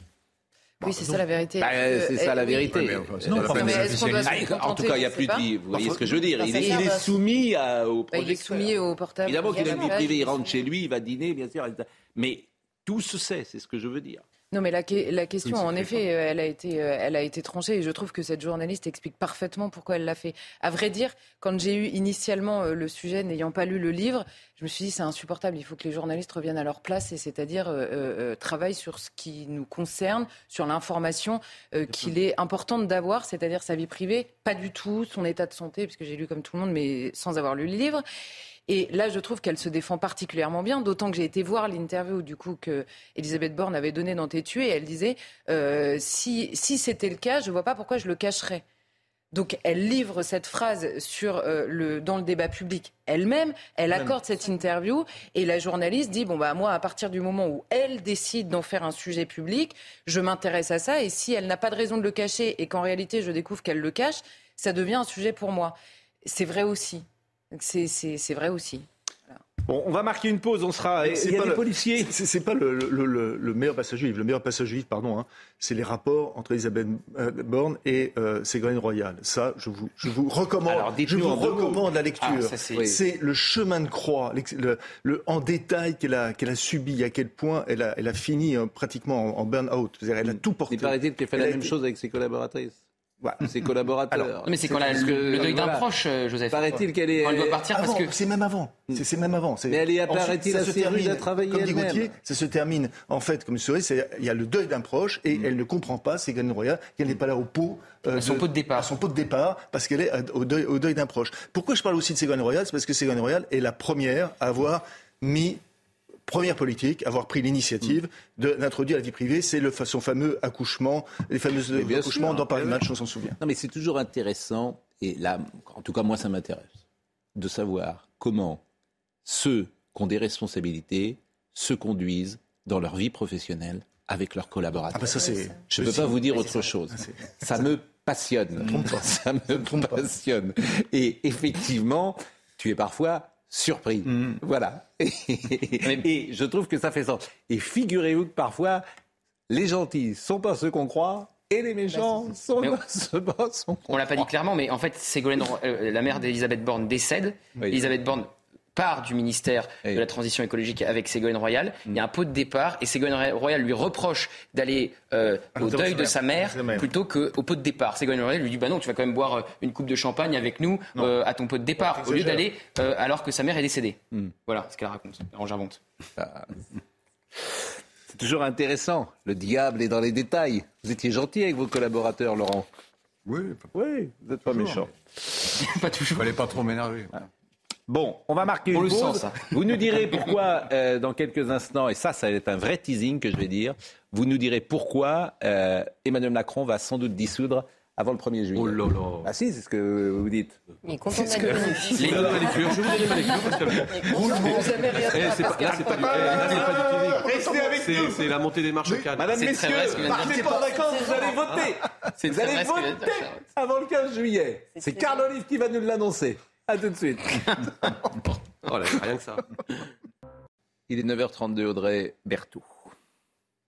Oui, c'est ça la vérité. Bah, c'est ça la vérité. en tout cas, il n'y a plus de vie. Vous voyez ce que je veux dire il, est, soumis au projecteur. il est soumis au portable. Évidemment qu'il a une vie privée, il rentre chez lui, il va dîner, bien sûr. Mais tout se sait, c'est ce que je veux dire. Non, mais la, la question, en effet, elle a, été, euh, elle a été tranchée et je trouve que cette journaliste explique parfaitement pourquoi elle l'a fait. À vrai dire, quand j'ai eu initialement euh, le sujet, n'ayant pas lu le livre, je me suis dit c'est insupportable, il faut que les journalistes reviennent à leur place et c'est-à-dire euh, travaillent sur ce qui nous concerne, sur l'information qu'il est importante d'avoir, c'est-à-dire sa vie privée, pas du tout son état de santé, puisque j'ai lu comme tout le monde, mais sans avoir lu le livre. Et là, je trouve qu'elle se défend particulièrement bien, d'autant que j'ai été voir l'interview du coup que Elisabeth Borne avait donné dans T'es tué, et elle disait euh, si, si c'était le cas, je ne vois pas pourquoi je le cacherais. Donc elle livre cette phrase sur, euh, le, dans le débat public elle-même, elle accorde cette interview et la journaliste dit bon bah moi à partir du moment où elle décide d'en faire un sujet public, je m'intéresse à ça et si elle n'a pas de raison de le cacher et qu'en réalité je découvre qu'elle le cache, ça devient un sujet pour moi. C'est vrai aussi. C'est vrai aussi. Bon, on va marquer une pause, on sera. Il y a des policiers. C'est pas le, le, meilleur passage juif. Le meilleur passage juif, pardon, hein, c'est les rapports entre Elisabeth Borne et euh, Ségolène Royal. Ça, je vous, je vous recommande. je vous recommande la lecture. Ah, c'est le chemin de croix, le, en détail qu'elle a, qu'elle a subi, à quel point elle a, elle a fini euh, pratiquement en, burn-out. Elle a tout porté. Il paraît-il qu'elle fait la même chose avec ses collaboratrices ses collaborateurs. mais c'est quand le, deuil d'un proche, euh, Joseph. Paraît-il qu'elle est. Elle doit partir parce que. C'est même avant. C'est même avant. Mais elle est, paraît-il, assez rude à travailler Comme dit Gauthier, ça se termine, en fait, comme vous savez, il y a le deuil d'un proche et mm. elle ne comprend pas, c'est Ségolène Royal, qu'elle n'est pas là au pot. Euh, son pot de départ. son pot de départ, parce qu'elle est au deuil, au deuil d'un proche. Pourquoi je parle aussi de Ségolène Royal? C'est parce que Ségolène Royal est la première à avoir mis première politique, avoir pris l'initiative d'introduire la vie privée, c'est le, son fameux accouchement, les fameux accouchements dans Paris Match, on s'en souvient. Non, mais c'est toujours intéressant, et là, en tout cas, moi, ça m'intéresse, de savoir comment ceux qui ont des responsabilités se conduisent dans leur vie professionnelle avec leurs collaborateurs. Ah bah ça, Je ne peux pas vous dire autre chose. Ça me passionne. Ça me passionne. Et effectivement, tu es parfois surpris. Voilà. Et, je trouve que ça fait sens. Et figurez-vous que parfois, les gentils sont pas ceux qu'on croit. Et les méchants sont, on, ceux sont On l'a pas dit clairement, mais en fait, Ségolène, euh, la mère d'Elisabeth Borne décède. Elisabeth Borne part du ministère de la Transition écologique avec Ségolène Royal. Il y a un pot de départ et Ségolène Royal lui reproche d'aller euh, au deuil de sa mère, plutôt qu'au pot de départ. Ségolène Royal lui dit bah non, tu vas quand même boire euh, une coupe de champagne avec nous euh, à ton pot de départ au lieu d'aller alors que sa mère est décédée. Hmm. Voilà ce qu'elle raconte. j'invente. Ah. C'est toujours intéressant. Le diable est dans les détails. Vous étiez gentil avec vos collaborateurs, Laurent. Oui, oui, vous n'êtes pas méchant. pas toujours. Fallait pas trop m'énerver. Bon, on va marquer une pause. Vous nous direz pourquoi euh, dans quelques instants, et ça, ça va être un vrai teasing que je vais dire. Vous nous direz pourquoi euh, Emmanuel Macron va sans doute dissoudre avant le 1er juillet. Oh là là. Ah si, c'est ce que vous dites. Content de la lecture. Je vous donne ma lecture parce que. Vous avez rien eh, c'est pas, là, c'est pas du, eh, Restez avec nous. C'est la montée des marches au calme. Madame, messieurs, partez pas en vacances, vous allez voter. Vous allez voter avant le 15 juillet. C'est Carl Olive qui va nous l'annoncer. A tout de suite. oh là, rien que ça. Il est 9h32, Audrey Berthoud.